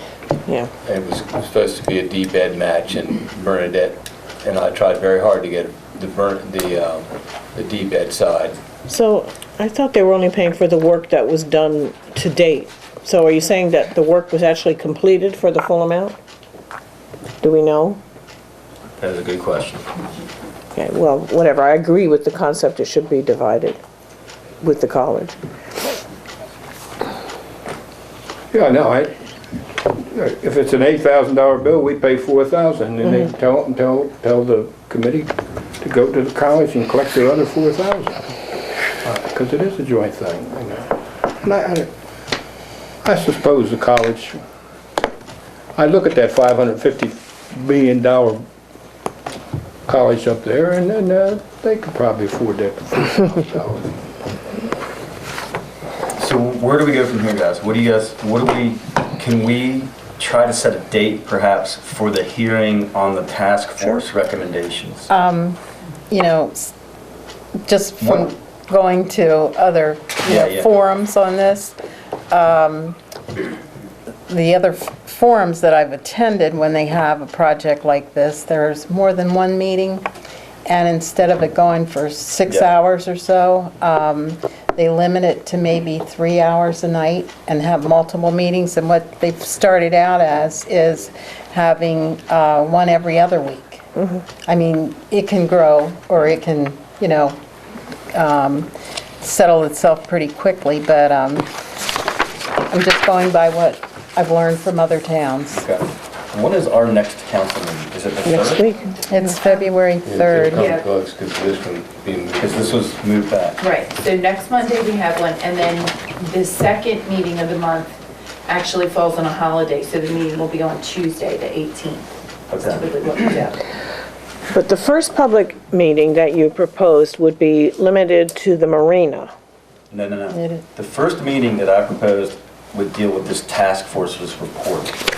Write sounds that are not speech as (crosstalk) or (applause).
Yeah, It was supposed to be a D-bed match, and Bernadette and I tried very hard to get the Bern- the um, the D-bed side. so I thought they were only paying for the work that was done to date. So are you saying that the work was actually completed for the full amount? Do we know? That's a good question. Okay, well, whatever, I agree with the concept, it should be divided with the college. Yeah, no, I, if it's an eight thousand dollar bill, we pay four thousand, and they tell, tell, tell the committee to go to the college and collect the other four thousand. Because it is a joint thing, you know. And I, I- I suppose the college, I look at that five hundred fifty million dollar college up there, and then, uh, they could probably afford that for $4,000. (laughs) So where do we go from here, guys? What do you guys, what do we, can we try to set a date perhaps for the hearing on the task force recommendations? Uh, you know, s- just What- from going to other you Yeah, know, yeah. forums on this, um, the other f- forums that I've attended, when they have a project like this, there's more than one meeting, and instead of it going for six Yeah. hours or so, um, they limit it to maybe three hours a night and have multiple meetings, and what they've started out as is having uh, one every other week. Mm-hmm. I mean, it can grow, or it can, you know, um, settle itself pretty quickly, but um, I'm just going by what I've learned from other towns. Okay. When is our next council meeting? Is it the Next third? week? It's February 3rd. Yeah. Because this one being... Because this was moved back. Right, so next Monday we have one, and then the second meeting of the month actually falls on a holiday, so the meeting will be on Tuesday, the 18th. That's Okay. typically what we do. But the first public meeting that you proposed would be limited to the marina. No, no, It is. no. The first meeting that I proposed would deal with this task force's report.